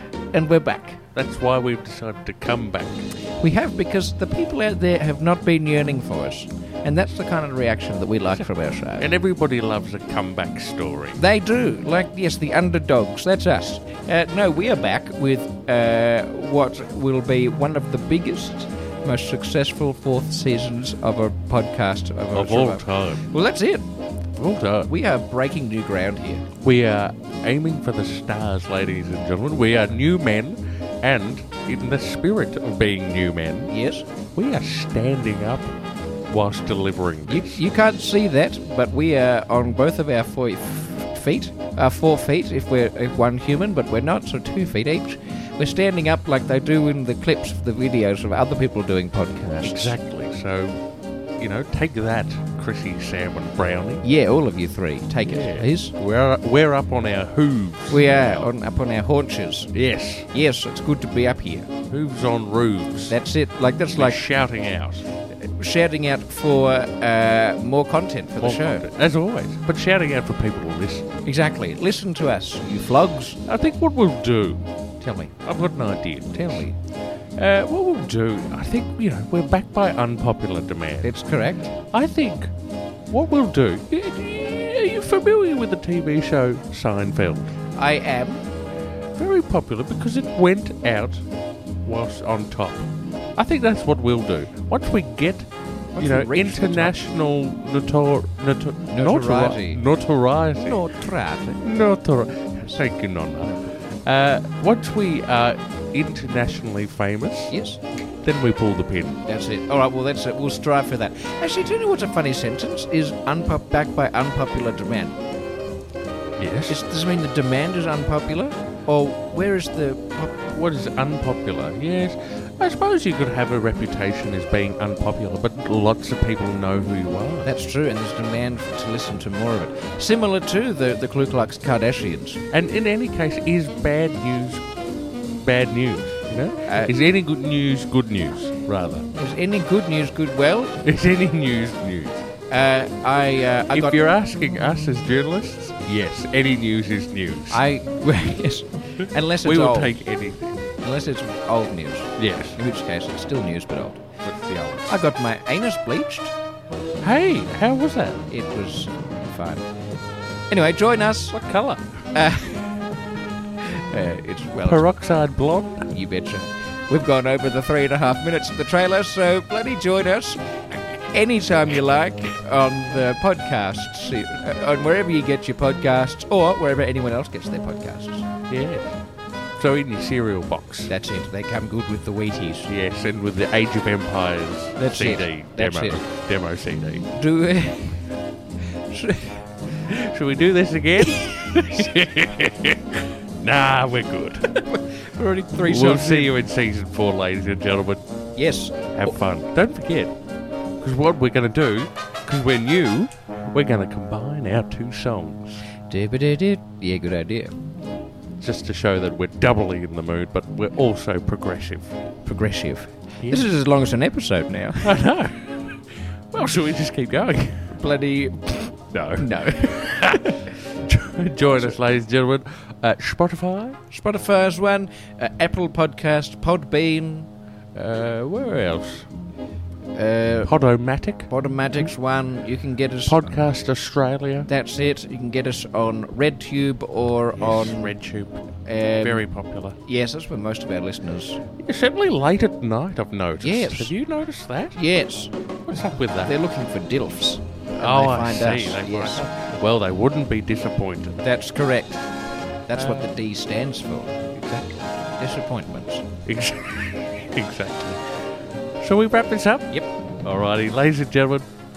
and we're back. That's why we've decided to come back. We have because the people out there have not been yearning for us, and that's the kind of reaction that we like from our show. And everybody loves a comeback story. they do like yes, the underdogs. That's us. Uh, no, we are back with uh, what will be one of the biggest, most successful fourth seasons of a podcast of, a Of all survival- time. Well, that's it. Of all time. We are breaking new ground here. We are aiming for the stars, ladies and gentlemen. We are new men, and in the spirit of being new men, Yes. we are standing up whilst delivering You, this. you can't see that, but we are on both of our four feet, our four feet if we're if one human, but we're not, so two feet each. We're standing up like they do in the clips of the videos of other people doing podcasts. Exactly. So, you know, take that, Chrissy, Sam, and Brownie. Yeah, all of you three, take it, Yeah. please. We're, we're up on our hooves. We are on, up on our haunches. Yes. Yes, it's good to be up here. Hooves on roofs. That's it. Like that's like like shouting out shouting out for uh, more content for the More show. content, as always, but shouting out for people to listen. Exactly. Listen to us, you flogs. I think what we'll do, Tell me, I've got an idea. tell me. Uh, what we'll do, I think you know we're backed by unpopular demand. That's correct. I think what we'll do. y- y- Are you familiar with the TV show Seinfeld? I am. Very popular because it went out whilst on top. I think that's what we'll do. Once we get, Once you know, we reach the top. international notor- notor- Notoriety. notoriety, No traffic. Not all right. Thank you, Nonna. Uh, once we are internationally famous, Yes, then we pull the pin. that's it. All right, well, that's it. We'll strive for that. Actually, do you know what's a funny sentence? Is unpo- backed by unpopular demand. Yes. Is, does it mean the demand is unpopular? Or where is the. pop- what is unpopular? Yes. I suppose you could have a reputation as being unpopular, but lots of people know who you are. That's true, and there's demand to listen to more of it. Similar to the, the Ku Klux Kardashians. and in any case, is bad news bad news? You know? Uh, is any good news good news, rather? Is any good news good? Well, Is any news news? uh, I, uh, I if got. you're asking us as journalists, yes, any news is news. I. yes. Unless it's we will old. take anything. Unless it's old news. Yes. In which case, it's still news, but old. What's the old? I got my anus bleached. Hey, how was that? It was fine. Anyway, join us. What colour? Uh, it's well, Peroxide blonde. you betcha. We've gone over the three and a half minutes of the trailer, so bloody join us anytime you like on the podcast, se- uh, on wherever you get your podcasts or wherever anyone else gets their podcasts. Yeah. So in your cereal box. That's it. They come good with the Wheaties. yes, and with the Age of Empires That's CD it. That's demo demo CD. Do Should we do this again? nah, we're good. we're already three we'll songs see you in season four, ladies and gentlemen. in. Yes. Have fun. Don't forget, because what we're going to do, because we're new, we're going to combine our two songs. Dibbidi-did. Yeah, good idea. just to show that we're doubly in the mood, but we're also progressive. Progressive. Yeah. This is as long as an episode now. I know. Well, shall we just keep going? bloody No. no. Join us, ladies and gentlemen, at Spotify. Spotify's one, uh, Apple Podcast, Podbean, Uh, where else? uh, Podomatic. Podomatics one. You can get us. Podcast Australia. That's it. You can get us on RedTube or on. On RedTube. um, Very popular. Yes, that's where most of our listeners. Yeah, certainly late at night, I've noticed. Yes. Have you noticed that? Yes, What's up with that? they're looking for dilfs. and oh, they I find see. Us. They yes, find us. Well, they wouldn't be disappointed. that's correct. That's what the Uh, D stands for. Exactly. Disappointments. Ex- exactly. Shall we wrap this up? Yep. Alrighty, ladies and gentlemen,